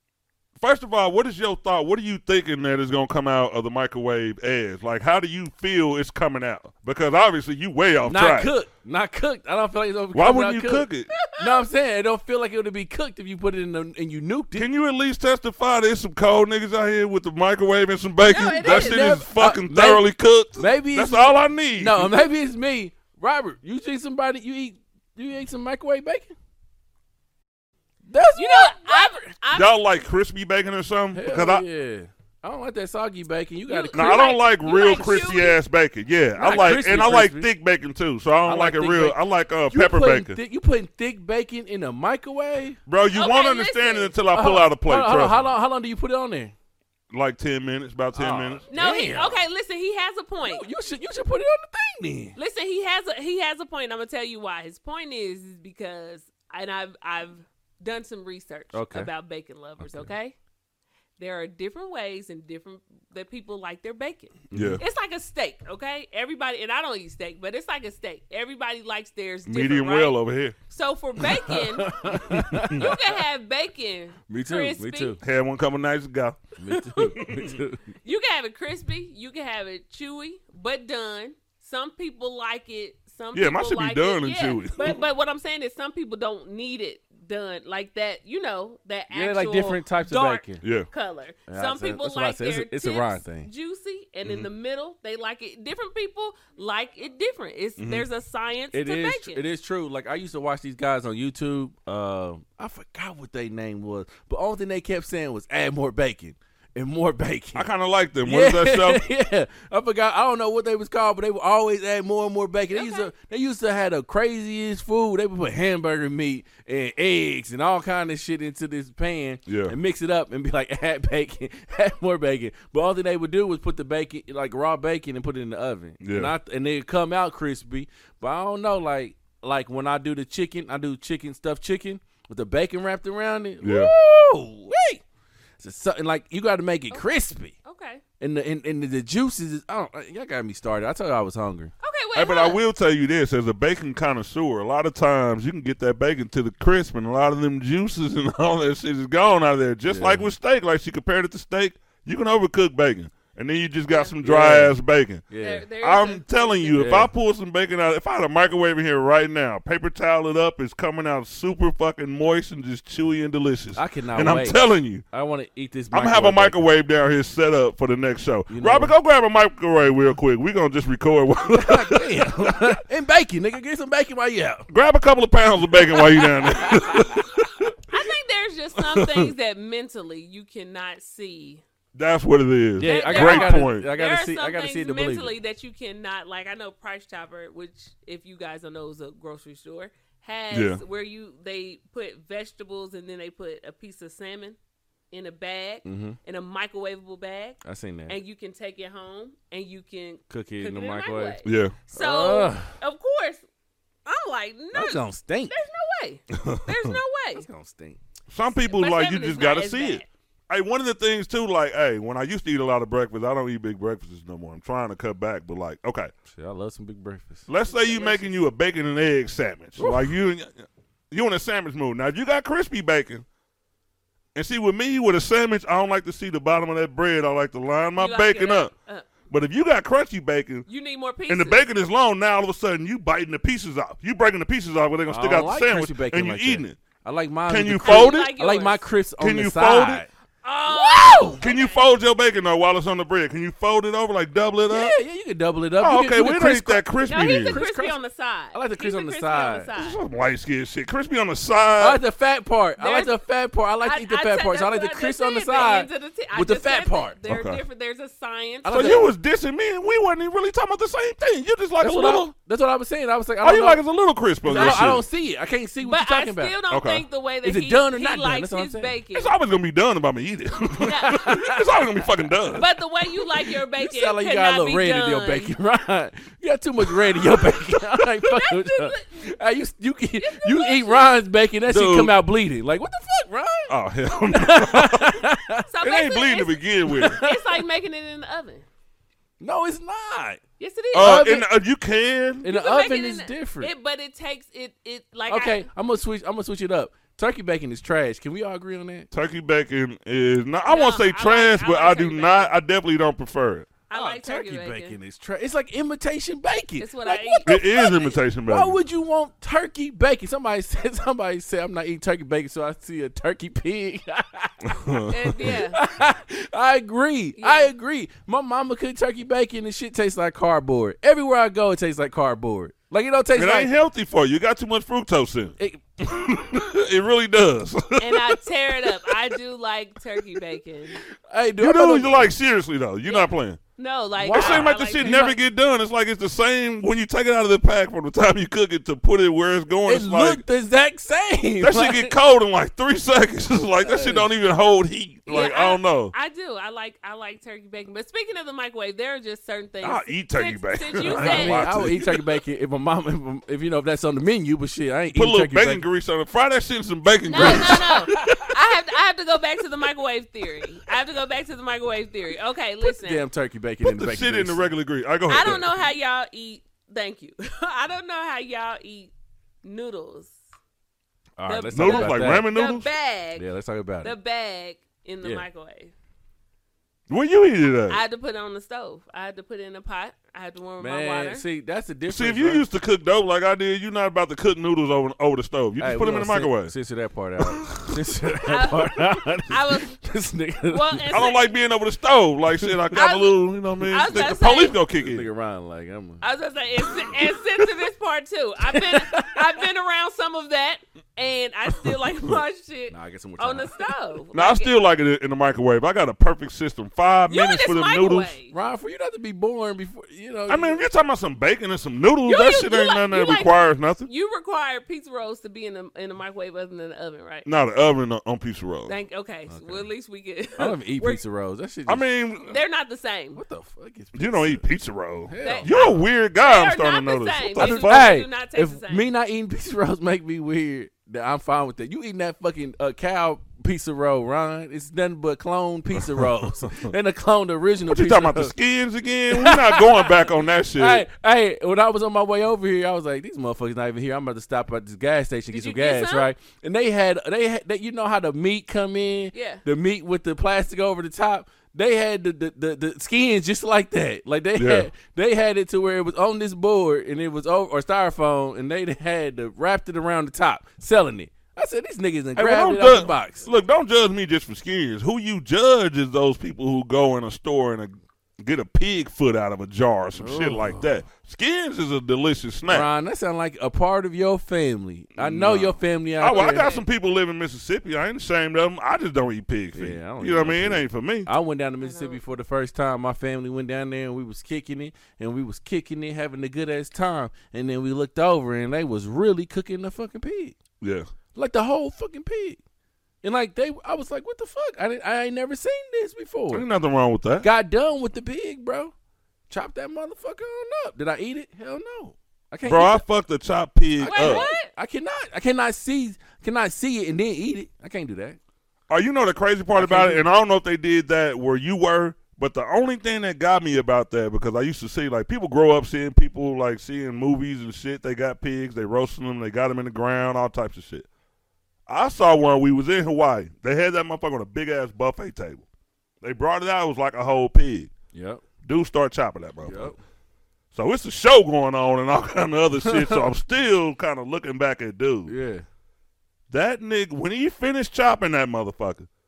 first of all, what is your thought? What are you thinking that is going to come out of the microwave as? Like, how do you feel it's coming out? Because obviously you way off Not track. cooked. Not cooked. I don't feel like it's over. Why wouldn't you cook it? No, I'm saying it don't feel like it would be cooked if you put it in the, and you nuked it. Can you at least testify there's some cold niggas out here with the microwave and some bacon? No, it that is. shit Never- is fucking uh, may- thoroughly cooked. maybe That's it's- all I need. No, maybe it's me, Robert. You see somebody you eat you eat some microwave bacon. That's You know, what- I've, I've Y'all like crispy bacon or something? Hell Because I, yeah. I don't like that soggy bacon. You got to. No, You I don't like- like, you real like crispy chewy? ass bacon. Yeah, I Not like crispy, and I like crispy. thick bacon too. So I I don't like, like it thick real. bacon. I like uh, you pepper putting bacon, Thick, you putting thick bacon in a microwave? bro. You Okay, won't understand listen. it until Uh-huh. I pull out a plate. Hold on, hold on, trust how me. long? How long do you put it on there? Like ten minutes, about ten Oh. minutes. no. He, Damn. okay, listen. He has a point. You should. You should put it on the thing then. Listen, he has a he has a point. I'm gonna tell you why. His point is, is because and I've I've done some research Okay. about bacon lovers. Okay. there are different ways and different that people like their bacon. Yeah, It's like a steak. Okay, everybody and I don't eat steak, but it's like a steak. Everybody likes theirs different, medium right? well over here. So for bacon, you can have bacon. Me too, me Crispy. too. Had one couple nights ago. Me too. Me too. You can have it crispy. You can have it chewy, but done. Some people like it. Some Yeah, people mine should be like done it. and yeah. chewy. But but what I'm saying is, some people don't need it done like that. You know that Yeah, actual like different types of dark bacon. Yeah, color. Yeah, some that's- people that's what I like said. It's their a- it's a tips Ron thing. Mm-hmm. juicy, and in the middle they like it. Different people like it different. It's there's a science Mm-hmm. It to is. bacon. It is true. Like I used to watch these guys on YouTube. Uh, I forgot what their name was, but only thing they kept saying was "add more bacon and more bacon." I kind of like them. What is that stuff? yeah, I forgot. I don't know what they was called, but they would always add more and more bacon. They used to Okay. they used to have the craziest food. They would put hamburger meat and eggs and all kind of shit into this pan Yeah. and mix it up and be like add bacon, add more bacon. But all that they would do was put the bacon like raw bacon and put it in the oven. Yeah. And I, and they come out crispy. But I don't know like like when I do the chicken, I do chicken stuffed chicken with the bacon wrapped around it. Yeah. Woo! Wait. It's something like you got to make it crispy okay. and the and, and the, the juices. Is, I don't. Y'all got me started. I told you I was hungry. Okay. Wait. Hey, but I hold on. will tell you this: as a bacon connoisseur, a lot of times you can get that bacon to the crisp, and a lot of them juices and all that shit is gone out of there. Just Yeah. like with steak, like she compared it to steak, you can overcook bacon, and then you just got some dry Yeah. ass bacon. Yeah. There- there is a- I'm telling you, if Yeah. I pull some bacon out, if I had a microwave in here right now, paper towel it up, it's coming out super fucking moist and just chewy and delicious. I cannot And I'm wait. telling you, I want to eat this. I'm gonna have a microwave microwave down here set up for the next show. You know Robert, what? go grab a microwave real quick. We're gonna just record. while- bacon. and bacon, nigga. Get some bacon while you out. grab a couple of pounds of bacon while you down there. I think there's just some things that mentally you cannot see. That's what it is. Yeah, There- I, got- I Great gotta, point. I there gotta are see. some I gotta see things it to believe. mentally it. that you cannot like. I know Price Chopper, which if you guys don't know is a grocery store, has Yeah. where you they put vegetables and then they put a piece of salmon in a bag Mhm. in a microwavable bag, I seen that. and you can take it home and you can. cook it cook in the microwave. Yeah. So Ugh. of course, I'm like, no, That's gonna stink. there's no way, there's no way. That's gonna stink. Some people But like you salmon is just not gotta as see bad. it. Hey, one of the things too, like, hey, when I used to eat a lot of breakfast, I don't eat big breakfasts no more. I'm trying to cut back, but like, okay, Shit, I love some big breakfast. let's say you making you a bacon and egg sandwich. Like you, you in a sandwich mood now. If you got crispy bacon, and see with me with a sandwich, I don't like to see the bottom of that bread. I like to line my You like bacon it up. But if you got crunchy bacon. You need more pieces. And the bacon is long. Now all of a sudden you biting the pieces off. You breaking the pieces off, where they're gonna I stick don't out the like sandwich, crispy bacon and you like eating that. it. I like mine. Can with you the fold You it? like I like my yours. crisps on Can the you fold side. it? Oh, Can you fold your bacon though while it's on the bread? Can you fold it over like double it up? Yeah, yeah, you can double it up. Oh, You can- okay, you we can don't crisp- eat that crispy No, he's here. the Chris crispy Cross- on the side. I like the Chris He's on the crispy side. This is some light skin shit. Crispy on the side. I like the fat part. I like the There's- fat part. I like to eat the I- I fat said part. So I like that's the what crisp just on the said, side ends of the t- I with the just said fat that part. They're Okay. different. There's a science. I so like to that. you was dissing me, and we wasn't even really talking about the same thing. You just like That's a what, I, little. that's what I was saying. I was like, I All don't, you know. like is a little crisp on your I, don't, shit. I don't see it. I can't see what "Oh, But you're I talking about. still don't Okay. think the way that Is it he, done or he not done? likes That's what I'm his saying. bacon. it's always gonna be done about me eating. it. Yeah. it's always gonna be fucking done. but the way you like your bacon You sound like you cannot got a little be red done. in your bacon, right? You got too much red in your bacon. I ain't fucking with you. Hey, you you, you, eat Ron's bacon, that shit Dude. come out bleeding. Like what the fuck, Ron? oh hell, no. So it ain't basically, bleeding to it's, begin with. Uh, it's like making it in the oven. No, it's not. Yes, it is. Uh, Oven. and, uh, you can. You In the can make oven it is in the- different. It, but it takes it. It like okay, I, I'm gonna switch. I'm gonna switch it up. Turkey bacon is trash. Can we all agree on that? Turkey bacon is not. I won't No, I say like- trash, I but like I do turkey not. I definitely don't prefer it. I Oh, like turkey, bacon. is trash. It's like imitation bacon. It's what Like, I eat. the It is fuck? imitation Why bacon. would you want turkey bacon? Somebody said somebody said I'm not eating turkey bacon, so I see a turkey pig. And, yeah, I agree. Yeah. I agree. My mama cooked turkey bacon and shit tastes like cardboard. Everywhere I go, it tastes like cardboard. Like it don't taste It like. ain't healthy for you. You got too much fructose in it. it- It really does. and I tear it up. I do like turkey bacon. hey, dude, you I'm know, about to- you're like seriously though. You're not playing. No, like Why? It I, seems like I the shit turkey never bacon. get done. It's like it's the same when you take it out of the pack from the time you cook it to put it where it's going. it It's like looked the exact same. that Like, shit get cold in like three seconds. It's like that shit don't even hold heat. Like Yeah, I, don't know. I do. I like I like turkey bacon. But speaking of the microwave, there are just certain things. I'll eat turkey since, bacon. Since you I I, ain't said, mean, lying. I would eat turkey bacon if my mom, if, if you know, if that's on the menu. But shit, I ain't Put a eating little turkey bacon bacon. grease on it. Fry that shit in some bacon no, no, no. grease. I have to, I have to go back to the microwave theory. I have to go back to the microwave theory. Okay, listen. Damn turkey bacon in Put the the, bacon. shit in the grease. regular grease. I go. I ahead. don't know how y'all eat. Thank you. I don't know how y'all eat noodles. All right, The let's Noodles talk like about that. ramen noodles. The bag. Yeah, let's talk about The it. bag in the Yeah. microwave. Where you eat it at? I had to put it on the stove. I had to put it in a pot. I had to warm my water. Man, see, that's the difference. See, if you right? used to cook dope like I did, you're not about to cook noodles over, over the stove. You just Hey, put we them in the gonna cen- microwave. Censor that part out. censor that part out. I was this nigga, well. I don't like being over the stove. Like shit, I got I a was- little, you know what I mean? I was Think gonna the police say- gonna kick it. this nigga Ryan, like I'm. I was gonna say, and, si- and since to this part too, I've been I've been around some of that, and I still like my shit Nah, I get some more time. on the stove. No, I Like, still like it in the microwave. I got a perfect system. Five you in minutes this for them microwave. noodles. Ryan, for you not to be born before you know. I mean, if you're talking about some bacon and some noodles, You- that you- shit you ain't like- nothing that you like- requires nothing. You require pizza rolls to be in the in the microwave other than the oven, right? Not an oven on- on pizza roll. Thank. Okay, so well, at least we get. I don't even eat we're- pizza rolls. That shit. Just, I mean, They're not the same. what the fuck is? Pizza? you don't eat pizza roll. Hell. You're a weird guy. They I'm are starting to not the notice. same. What They the do- fuck? Hey, do not taste the if same. me not eating pizza rolls make me weird, then I'm fine with that. You eating that fucking uh, cow pizza roll, Ryan? It's nothing but clone pizza rolls and a clone the original. What you pizza talking about? The rolls. skins again? We're not going back on that shit. Hey, hey, when I was on my way over here, I was like, these motherfuckers not even here. I'm about to stop at this gas station, get Did some you get gas, some? right? And they had they had they, you know how the meat come in? Yeah. The meat with the plastic over the top. They had the the, the, the skins just like that. Like they Yeah. had they had it to where it was on this board and it was over or styrofoam and they had the, wrapped it around the top, selling it. I said these niggas and Hey, well, grabbed don't it out judge- the box. Look, don't judge me just for skins. Who you judge is those people who go in a store and a, get a pig foot out of a jar or some shit like that. Skins is a delicious snack. Ron, that sound like a part of your family. I know your family I, out Oh, well, I there. got some people live in Mississippi. I ain't ashamed of them. I just don't eat pig feet. Yeah, I don't you know eat what I mean? It ain't for me. I went down to Mississippi for the first time. My family went down there and we was kicking it and we was kicking it, having a good ass time. And then we looked over and they was really cooking the fucking pig, yeah. like the whole fucking pig. And like they, I was like, what the fuck? I didn't, I ain't never seen this Ain't before. nothing wrong with that. Got done with the pig, bro. Chop that motherfucker on up. Did I eat it? Hell no. I can't. Bro, eat I fucked the chopped pig Wait, up. what? I cannot. I cannot see. Cannot see it and then eat it. I can't do that. Oh, you know the crazy part about it, and I don't know if they did that where you were, but the only thing that got me about that because I used to see like people grow up seeing people like seeing movies and shit. They got pigs, they roasting them, they got them in the ground, all types of shit. I saw one. We was in Hawaii. They had that motherfucker on a big ass buffet table. They brought it out. It was like a whole pig. Yep. Dude, start chopping that motherfucker. Yep. So it's a show going on and all kind of other shit. so I'm still kind of looking back at dude. Yeah. That nigga, when he finished chopping that motherfucker,